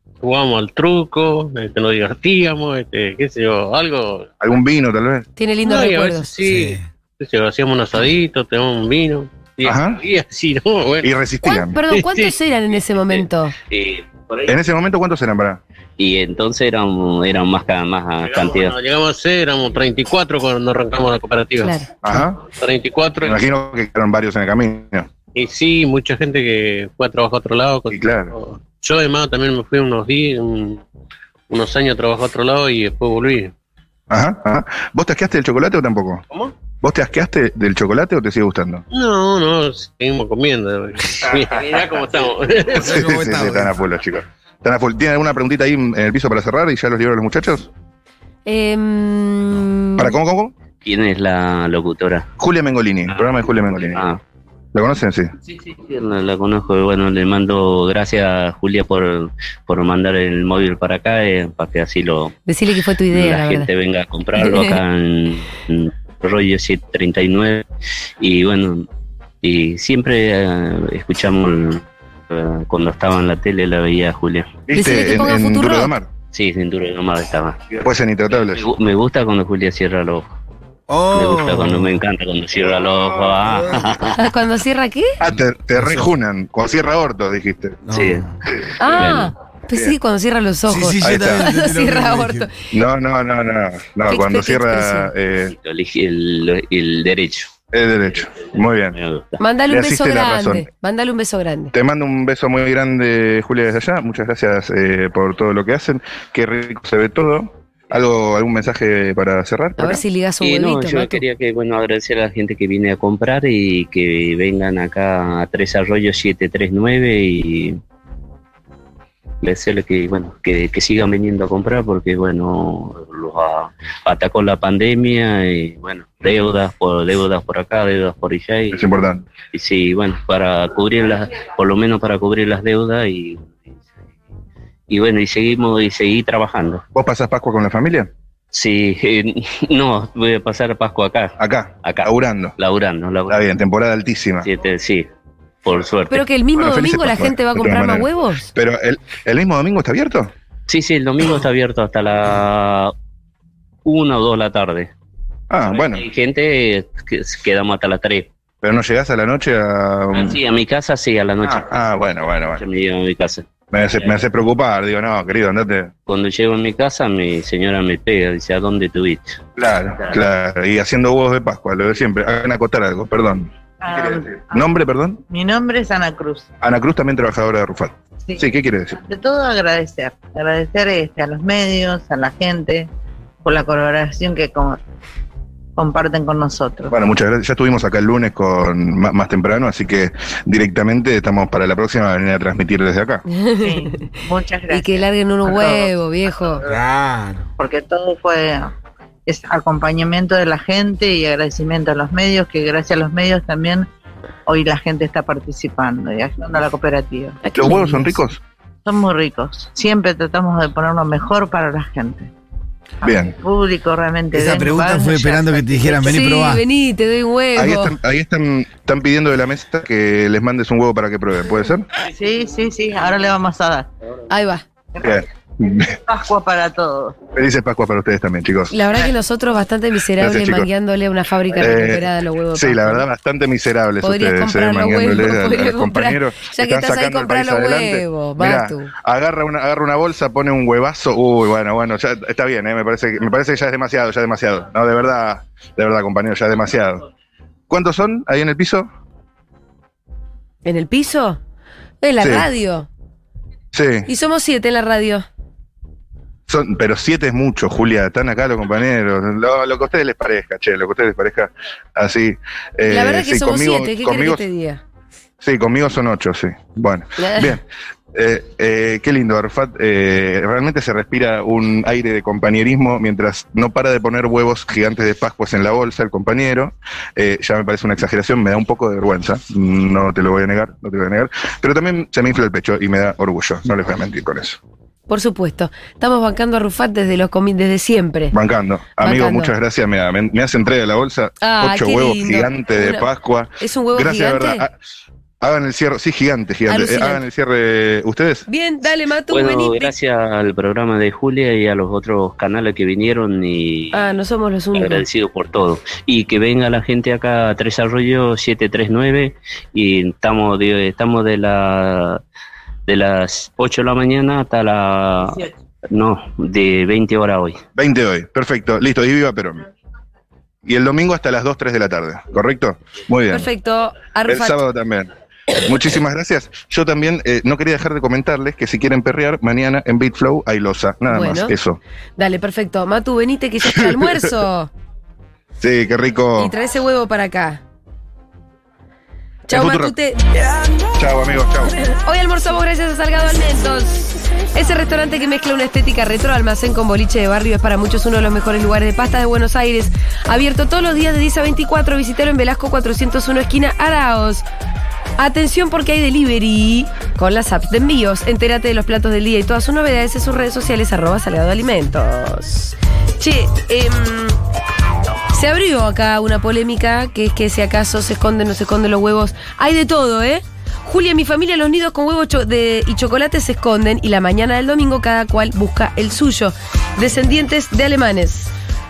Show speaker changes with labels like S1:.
S1: Jugábamos al truco, este, nos divertíamos, este, qué sé yo, algo.
S2: ¿Algún vino, tal vez?
S3: Tiene lindos
S1: No, y a veces
S3: recuerdos.
S1: sí, qué sé yo, hacíamos un asadito, teníamos un vino. Y
S2: Ajá.
S1: así, así, ¿no? Bueno,
S2: Y
S3: ¿Cuán-
S2: resistían.
S3: perdón, ¿cuántos eran en ese momento?
S4: Eh, por ahí.
S2: En ese momento, ¿cuántos eran para?
S4: Y entonces eran, eran más, ca- más
S1: llegamos,
S4: cantidad.
S1: cuando llegamos a ser, éramos 34 cuando arrancamos la cooperativa.
S3: Claro.
S2: Ajá.
S1: 34.
S2: Me imagino que quedaron varios en el camino.
S1: Y sí, mucha gente que fue a trabajar a otro lado.
S2: Y claro.
S1: Yo además también me fui unos días, un- unos años a trabajar a otro lado y después volví.
S2: Ajá, ajá. ¿Vos te asqueaste del chocolate o tampoco?
S1: ¿Cómo?
S2: ¿Vos te asqueaste del chocolate o te sigue gustando?
S1: No, no, seguimos comiendo. Mirá, mirá cómo estamos.
S2: Sí, sí, sí, están a full los chicos. Están a full. ¿Tienen alguna preguntita ahí en el piso para cerrar y ya los libro a los muchachos?
S3: Em,
S2: ¿Para cómo, cómo, cómo?
S4: ¿Quién es la locutora?
S2: Julia Mengolini, el programa de Julia Mengolini.
S4: Ah,
S2: ¿Lo conocen? Sí.
S4: sí, sí, sí, la, la conozco. Bueno, le mando gracias a Julia por, por mandar el móvil para acá, eh, para que así lo,
S3: Decirle que fue tu idea, la,
S4: la
S3: verdad.
S4: gente venga a comprarlo acá en, en Rollo 739. Y bueno, y siempre eh, escuchamos el- eh, cuando estaba en la tele, la veía a Julia.
S3: Decile que
S2: ¿Viste? En,
S3: ponga
S2: en
S3: Futurock.
S2: Duro de Mar.
S4: Sí, sin duda no más estaba.
S2: Y Después en
S4: Me,
S2: Intratables.
S4: gu- me gusta cuando Julia cierra los ojos. Me
S2: Oh.
S4: gusta
S5: Oh.
S4: cuando me encanta cuando cierra los ojos. Ah,
S3: Ah, ¿Cuando cierra qué?
S2: Ah, te, te rejunan, con Sierra Horto, dijiste.
S5: No.
S4: sí.
S3: Ah, pues sí, cuando cierra los
S5: Sí,
S3: ojos.
S5: sí,
S2: Ahí
S5: yo
S2: está.
S5: también.
S3: Cuando
S5: entendí lo que
S3: cierra
S5: me
S3: aborto.
S5: dijiste.
S2: No, no, no, no. No,
S3: Qué
S2: cuando
S3: expresión.
S2: cierra eh,
S4: Lo elige el, el derecho.
S2: es derecho. Muy bien.
S4: Me gusta.
S3: Mándale
S2: Le
S3: un beso
S2: asiste la
S3: grande.
S2: razón.
S3: Mándale un beso grande.
S2: Te mando un beso muy grande, Julia, desde allá. Muchas gracias eh, por todo lo que hacen. Qué rico se ve todo. ¿Algo, ¿Algún mensaje para cerrar? por
S3: A ver
S2: acá?
S3: si ligas un
S4: Y Eh, no,
S3: huevito,
S4: yo
S3: Matu.
S4: quería que, bueno, agradecer a la gente que viene a comprar y que vengan acá a Tres Arroyos 739 y agradecerles que, bueno, que, que sigan viniendo a comprar porque, bueno, los a- atacó la pandemia y, bueno, deudas por deudas por acá, deudas por allá y,
S2: Es importante.
S4: y sí, bueno, para cubrir las, por lo menos para cubrir las deudas y, y bueno, y seguimos y seguir trabajando.
S2: ¿Vos pasás Pascua con la familia?
S4: Sí, eh, no, voy a pasar Pascua acá.
S2: Acá,
S4: Acá.
S2: laburando.
S4: Laburando,
S2: Está
S4: laburando.
S2: bien, temporada altísima.
S4: Sí, te- sí, por suerte.
S3: Pero que el mismo
S2: Bueno, felices
S3: domingo la
S2: Pascuas,
S3: gente va a
S2: de
S3: comprar
S2: todas
S3: más
S2: maneras.
S3: huevos.
S2: Pero el, el mismo domingo está abierto.
S4: Sí, sí, el domingo está abierto hasta la una o dos de la tarde.
S2: Ah, bueno.
S4: Hay gente que s- quedamos hasta las 3.
S2: Pero no llegás a la noche a. un-
S4: Ah, sí, a mi casa sí, a la noche.
S2: Um, Ah, ah, bueno, bueno,
S4: Yo
S2: bueno.
S4: me llevo a mi casa.
S2: Me hace, me hace preocupar. Digo, no, querido, andate.
S4: Cuando llego a mi casa, mi señora me pega, dice, ¿a dónde tuviste?
S2: Claro, claro. Y haciendo huevos de Pascua, lo de siempre. Hagan acotar algo, perdón.
S6: Ah,
S2: ¿Qué quiere decir? ¿Nombre, perdón?
S6: mi nombre es Ana Cruz.
S2: Ana Cruz, también trabajadora de Rufat. Sí, ¿qué quiere decir?
S6: De todo agradecer, agradecer este, a los medios, a la gente, por la colaboración que co- comparten con nosotros.
S2: Bueno, muchas gracias. Ya estuvimos acá el lunes con ma- más, temprano, así que directamente estamos para la próxima a venir a transmitir desde acá.
S6: Sí, muchas gracias.
S3: Y que larguen unos
S6: A todos.
S3: huevos, viejo.
S5: Claro.
S6: porque todo fue es acompañamiento de la gente y agradecimiento a los medios, que gracias a los medios también hoy la gente está participando y ayudando a la cooperativa.
S3: Ah, qué
S2: ¿Los huevos son
S3: lindos.
S2: ricos?
S6: Son muy ricos, siempre tratamos de poner lo mejor para la gente.
S2: Bien.
S6: El público realmente...
S5: Esa
S6: ven,
S5: pregunta
S6: vayan,
S5: fue esperando que te dijeran, vení,
S3: sí,
S5: probá.
S3: vení, te doy un
S2: Ahí
S3: huevo.
S2: están, ahí están, están pidiendo de la mesa que les mandes un huevo para que prueben, ¿puede ser?
S6: Sí, sí, sí, ahora le vamos a dar.
S3: Ahí va.
S2: Bien.
S6: Pascua para todos.
S2: Felices Pascua para ustedes también, chicos.
S3: La verdad que nosotros bastante miserables
S2: Gracias, chicos.
S3: mangueándole a una fábrica
S2: Eh,
S3: recuperada los huevos.
S2: Sí,
S3: Pascua.
S2: la verdad, bastante miserables
S3: Podrías
S2: ustedes,
S3: comprar los
S2: mangueándoles
S3: huevos,
S2: al- al
S3: podrías comprar.
S2: compañero.
S3: Ya que
S2: Están
S3: estás ahí,
S2: sacando el
S3: comprar
S2: país
S3: los
S2: adelante.
S3: huevos.
S2: Mirá,
S3: Vas tú.
S2: agarra una, agarra una bolsa, pone un huevazo. Uy, bueno, bueno, ya está bien, eh, me, parece, que- me parece que ya es demasiado, ya es demasiado. No, de verdad, de verdad, compañero, ya es demasiado. ¿Cuántos son ahí en el piso?
S3: ¿En el piso? En la
S2: Sí.
S3: radio.
S2: Sí.
S3: Y somos siete en la radio.
S2: Son, pero siete es mucho, Julia. Están acá los compañeros. Lo, lo que a ustedes les parezca, che, lo que a ustedes les parezca así. Eh,
S3: la verdad es que
S2: sí,
S3: somos
S2: conmigo-
S3: siete. ¿Qué
S2: conmigo-
S3: querés que te diga?
S2: Sí, conmigo son ocho, sí. Bueno, bien. Eh, eh, qué lindo, Arfat. Eh, realmente se respira un aire de compañerismo mientras no para de poner huevos gigantes de Pascuas en la bolsa el compañero. Eh, ya me parece una exageración, me da un poco de vergüenza. No te lo voy a negar, no te lo voy a negar. Pero también se me infla el pecho y me da orgullo. No les voy a mentir con eso.
S3: Por supuesto. Estamos bancando a Rufat desde, los comi- desde siempre.
S2: Bancando. Amigo,
S3: Bancando.
S2: muchas gracias. Me, me, me hace entrega de la bolsa.
S3: Ah,
S2: ocho
S3: qué
S2: huevos
S3: lindo.
S2: gigantes de
S3: Una-
S2: Pascua.
S3: ¿Es un huevo
S2: gracias, de
S3: gigante?
S2: verdad. Ah. Ha- Hagan el cierre. Sí, gigante, gigante. Eh,
S3: Alucinante.
S2: hagan el cierre eh, ustedes.
S3: Bien, dale, Matu,
S4: Bueno,
S3: venite.
S4: gracias al programa de Julia y a los otros canales que vinieron y
S3: Ah, no somos los únicos.
S4: agradecido por todo. Y que venga la gente acá a Tres Arroyos 739 y estamos de, estamos de la de las 8 de la mañana hasta la no, de 20 horas hoy.
S2: 20 hoy. Perfecto. Listo. Y viva Perón. Y el domingo hasta las 2, 3 de la tarde. ¿Correcto? Muy bien.
S3: Perfecto.
S2: El
S3: Arrufat.
S2: sábado también. Muchísimas gracias. Yo también eh, no quería dejar de comentarles que si quieren perrear, mañana en BeatFlow hay losa. Nada
S3: Bueno.
S2: más. Eso.
S3: Dale, perfecto. Matu, venite que ya está el almuerzo.
S2: Sí, qué rico.
S3: Y trae ese huevo para acá. Chau,
S2: futuro.
S3: Matute.
S2: Chao, amigos. Chao.
S3: Hoy almorzamos gracias a Salgado Almentos. Ese restaurante que mezcla una estética retro, almacén con boliche de barrio, es para muchos uno de los mejores lugares de pasta de Buenos Aires. Abierto todos los días de 10 a 24, visitero en Velasco 401, esquina Araos. Atención porque hay delivery con las apps de envíos. Entérate de los platos del día y todas sus novedades en sus redes sociales, arroba Salgado Alimentos. Che, em, se abrió acá una polémica, que es que si acaso se esconden o no se esconden los huevos. Hay de todo, ¿eh? Julia, en mi familia los nidos con huevos cho- de- y chocolate se esconden y la mañana del domingo cada cual busca el suyo. Descendientes de alemanes.